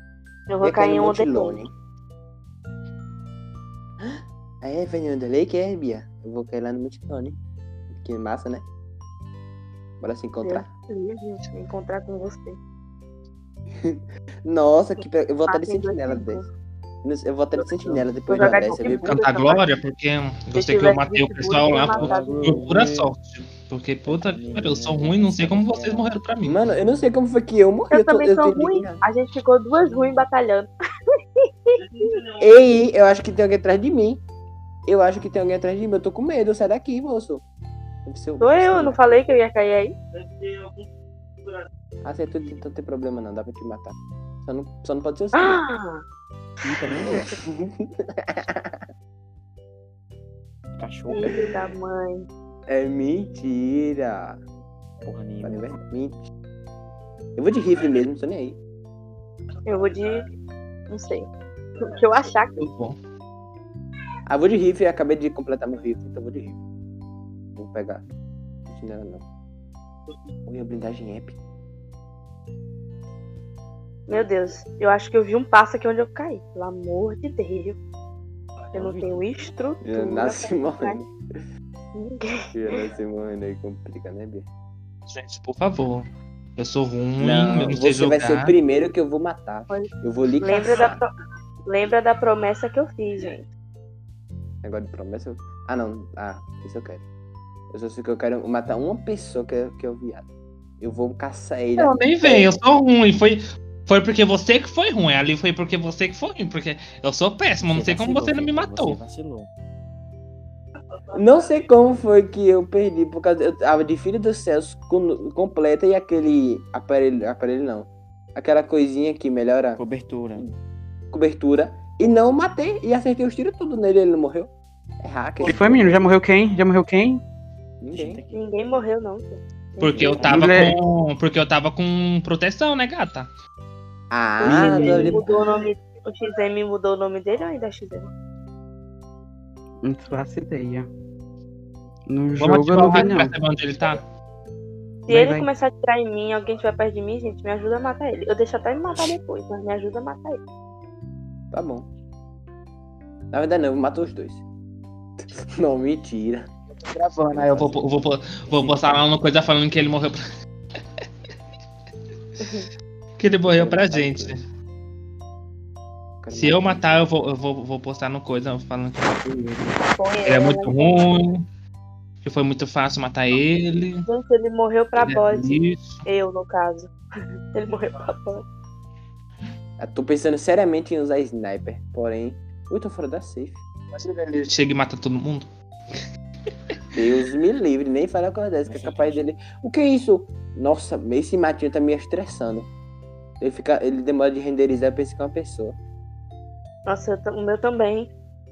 Eu vou Ia cair em no um Monte depois. Lone. Ah, É, Fernando, lei que é, Bia. Eu vou cair lá no Multilone. Que massa, né? Bora se encontrar. Ih, gente, vou encontrar com você. Nossa, que pe- eu vou estar de Passem Ah, dois sentinela. minutos. desse. Não- Eu vou estar de sentinela depois Vou da jogar dessa, com viu? quem? Cantar glória, porque eu sei que eu matei o pessoal lá por, por pura sorte. Porque, puta, cara, eu sou ruim, não sei como vocês morreram pra mim. Mano, eu não sei como foi que eu morri. Eu, tô- também sou tô ruim. indignado. A gente ficou duas ruins batalhando. Ei, eu acho que tem alguém atrás de mim. Eu acho que tem alguém atrás de mim. Eu tô com medo. Sai daqui, moço. Deve ser o- Sou eu, não falei que eu ia cair aí. Ah, você é tudo, então não tem problema não. Dá pra te matar. Só não, só não pode ser assim né? o seu. Ah, Cachorro. filho da mãe. É mentira. Porra Falei, nenhuma. velho, Mentira. Eu vou de rifle mesmo, não tô nem aí. Eu vou de. Não sei. O que eu achar que. Muito bom. Ah, vou de rifle. Acabei de completar meu rifle, então vou de rifle. Vou pegar. Não tinha nada, não. Olha a blindagem é épica. Meu Deus, eu acho que eu vi um passo aqui onde eu caí. Pelo amor de Deus. Eu não tenho Já estrutura. É, nasce pra morrendo. matar ninguém. Já nasce morrendo aí, complica, né, Bia? Gente, por favor. Eu sou ruim, eu Não, não sei você vai jogar. ser o primeiro que eu vou matar. Olha. Eu vou lhe Lembra da, caçar. pro- Lembra da promessa que eu fiz, gente. Negócio de promessa. eu- Ah, não. Ah, isso eu quero. Eu só sei que eu quero matar uma pessoa que é, que é o viado. Eu vou caçar ele. Não, nem vem, eu sou ruim. Foi, foi porque você que foi ruim. Ali foi porque você que foi ruim. Porque eu sou péssimo, não sei como você não me matou. Você vacilou. Não sei como foi que eu perdi, por causa. Eu tava de filho dos céus com- completa e aquele aparelho. Aparelho não. Aquela coisinha que melhora Cobertura. a cobertura. E não matei. E acertei os tiros tudo nele, ele não morreu. É hacker. Que foi, menino? Já morreu quem? Já morreu quem? Ninguém. Ninguém morreu, não. gente. Porque eu tava com. Porque eu tava com proteção, né, gata? Ah, Ih, tô ali- Mudou o nome. O XM mudou o nome dele ou ainda é XM? Não faço ideia. No Vamos jogo eu ativar o não vi, hack pra não. saber onde ele tá. Se Vai, ele vai. começar a tirar em mim, alguém tiver perto de mim, gente, me ajuda a matar ele. Eu deixo até ele matar depois, mas me ajuda a matar ele. Tá bom. Na verdade, não, eu matou os dois. Não, mentira. Gravando, aí eu vou, vou, vou, vou postar lá uma coisa falando que ele morreu pra. que ele morreu pra gente. Se eu matar, eu vou, eu vou, vou postar no coisa falando que Põe ele é muito ruim. Que foi muito fácil matar ele. Gente, ele morreu pra ele é boss. lixo. Eu, no caso. Ele morreu pra boss. Eu tô pensando seriamente em usar sniper, porém. Eu tô fora da safe. Ele chega e mata todo mundo. Deus me livre, nem fala com dessa, que é capaz dele. O que é isso? Nossa, esse matinho tá me estressando. Ele, fica, ele demora de renderizar, pensa que é uma pessoa. Nossa, eu ta- o meu também.